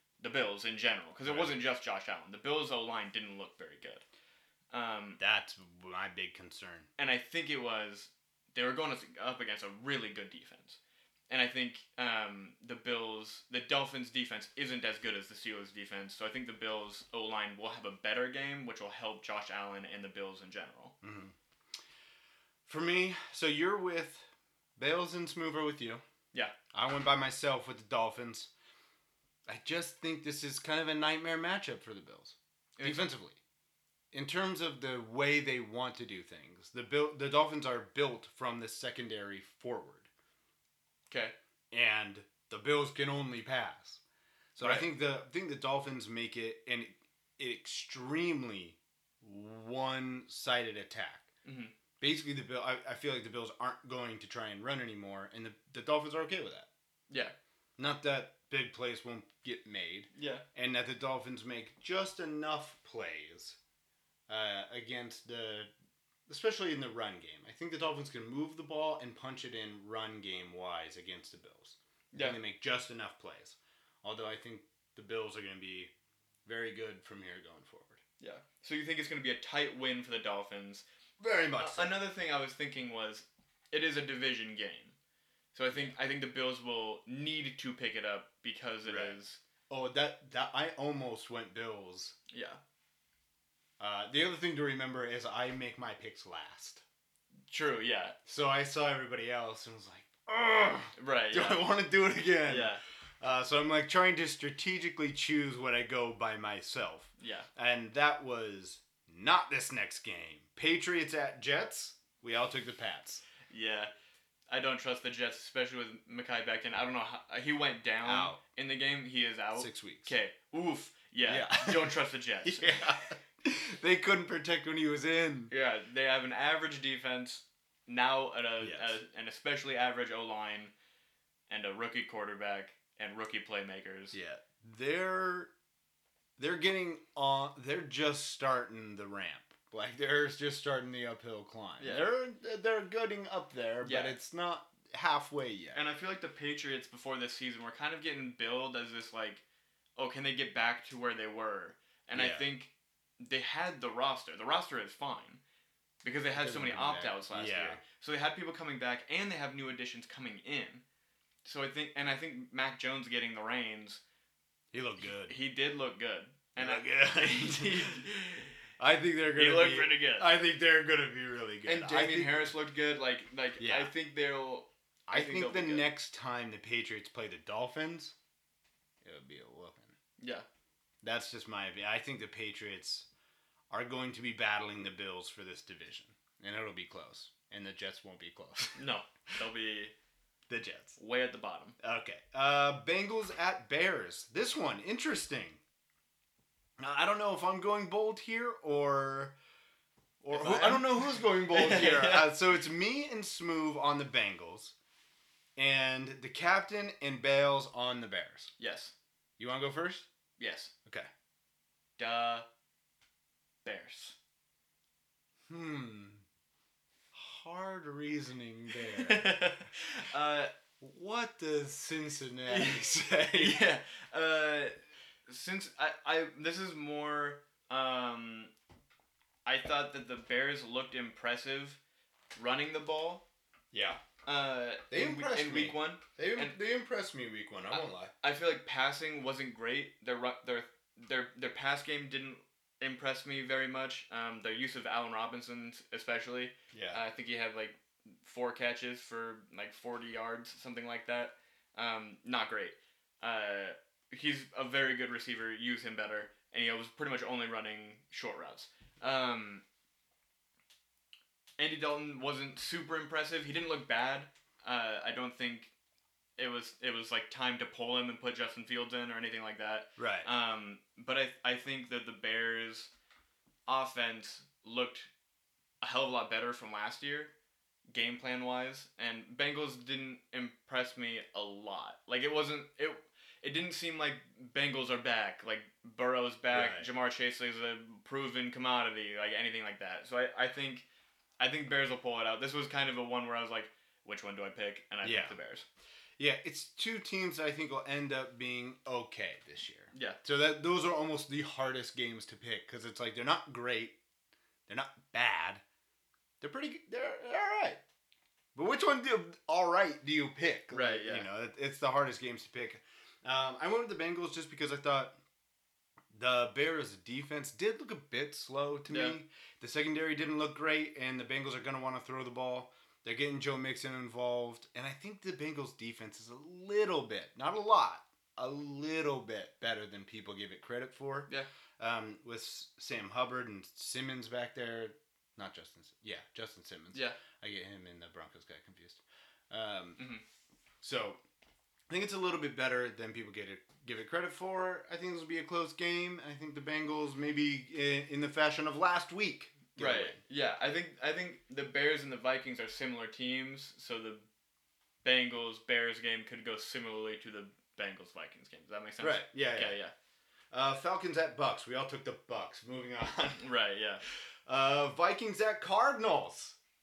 the Bills in general, because it Right. wasn't just Josh Allen. The Bills O line didn't look very good, um, That's my big concern. and I think it was they were going up against a really good defense, and I think um, the Bills, the Dolphins defense isn't as good as the Steelers defense, so I think the Bills O line will have a better game, which will help Josh Allen and the Bills in general. hmm For me, so you're with Bales and Smoover with you. Yeah. I went by myself with the Dolphins. I just think this is kind of a nightmare matchup for the Bills It is- defensively. In terms of the way they want to do things, the Bill, the Dolphins are built from the secondary forward, Okay. and the Bills can only pass. So I Right. think the I think the Dolphins make it an extremely one-sided attack Mhm. basically the bill I, I feel like the bills aren't going to try and run anymore and the, the dolphins are okay with that Yeah. not that big plays won't get made Yeah. and that the dolphins make just enough plays uh, against the especially in the run game i think the dolphins can move the ball and punch it in run game wise against the bills Yeah. and they make just enough plays although i think the bills are going to be very good from here going forward Yeah. So you think it's going to be a tight win for the Dolphins? very much so. Uh, another thing I was thinking was, it is a division game, so I think I think the Bills will need to pick it up because it is. Right. oh that that i almost went bills yeah. Uh, the other thing to remember is I make my picks last. True. Yeah. So I saw everybody else and was like, Ugh, Right. do Yeah. I want to do it again? yeah. Uh, so I'm like trying to strategically choose what I go by myself. Yeah. And that was not this next game. Patriots at Jets. We all took the Pats. Yeah. I don't trust the Jets, especially with Mackay Becton. I don't know how he went down Out. in the game. He is out. Six weeks. Okay. Oof. Yeah. Yeah. don't trust the Jets. Yeah. they couldn't protect when he was in. Yeah, they have an average defense now, at a, Yes. a- an especially average O line, and a rookie quarterback and rookie playmakers. Yeah. They're they're getting on they're just starting the ramp. Like they're just starting the uphill climb. Yeah. They're they're getting up there, but Yeah. it's not halfway yet. And I feel like the Patriots before this season were kind of getting billed as this like, oh, can they get back to where they were? And I Yeah. think they had the roster. The roster is fine because they had so many They're coming opt back. outs last Yeah. year. So they had people coming back, and they have new additions coming in. So I think, and I think Mac Jones getting the reins, he looked good. he did look good. He And I, looked good. he, I think they're gonna. He looked be, pretty good. I think they're gonna be really good. And I Damien think- Harris looked good. Like like Yeah. I think they'll. I, think, they'll the be good. next time the Patriots play the Dolphins, it'll be a whooping. Yeah. That's just my opinion. I think the Patriots are going to be battling the Bills for this division, and it'll be close. And the Jets won't be close. No, they'll be the Jets. way at the bottom. Okay. Uh, Bengals at Bears. This one interesting. Now, I don't know if I'm going bold here or. Or If who, I I, am. don't know who's going bold here. Yeah. uh, so it's me and Smoove on the Bengals, and the captain and Bales on the Bears. Yes. You want to go first? Yes. Okay. Duh. Bears. Hmm. Hard reasoning there. uh, what does Cincinnati say? yeah. Uh, since I, I this is more um, I thought that the Bears looked impressive running the ball. Yeah. Uh, They in, we- impressed in week me. one. They, And- they impressed me week one. I won't lie. I feel like passing wasn't great. Their ru- their their their pass game didn't impress me very much. Um, their use of Allen Robinson especially. Yeah. I think he had like four catches for like 40 yards, something like that. Um, not great. Uh, he's a very good receiver. Use him better. And he was pretty much only running short routes. Um, Andy Dalton wasn't super impressive. He didn't look bad. Uh, I don't think it was it was like time to pull him and put Justin Fields in or anything like that. right. Um, but I, I think that the Bears' offense looked a hell of a lot better from last year, game plan wise, and Bengals didn't impress me a lot. Like it wasn't it. It didn't seem like Bengals are back. Like Burrow's back. Right. Jamar Chase is a proven commodity. Like anything like that. So I, I think, I think Bears will pull it out. This was kind of a one where I was like, which one do I pick? And I Yeah. picked the Bears. yeah, it's two teams that I think will end up being okay this year. Yeah. So that those are almost the hardest games to pick because it's like they're not great, they're not bad, they're pretty, g- they're, they're all right. But which one do all right do you pick? Like, Right, yeah. You know, it- it's the hardest games to pick. Um, I went with the Bengals just because I thought the Bears' defense did look a bit slow to Yeah. me. The secondary didn't look great, and the Bengals are going to want to throw the ball. They're getting Joe Mixon involved, and I think the Bengals' defense is a little bit, not a lot, a little bit better than people give it credit for. Yeah. Um, with S- Sam Hubbard and Simmons back there, not Justin. Sim- Yeah, Justin Simmons. Yeah. I get him and the Broncos guy confused. Um, Mhm. So I think it's a little bit better than people get it, give it credit for. I think this will be a close game. I think the Bengals maybe i- in the fashion of last week. get a Right. win. Yeah, I think I think the Bears and the Vikings are similar teams, so the Bengals Bears game could go similarly to the Bengals Vikings game. Does that make sense? Right. Yeah. Yeah, yeah. yeah. Uh, Falcons at Bucks. We all took the Bucks. Moving on. Right, yeah. Uh, Vikings at Cardinals.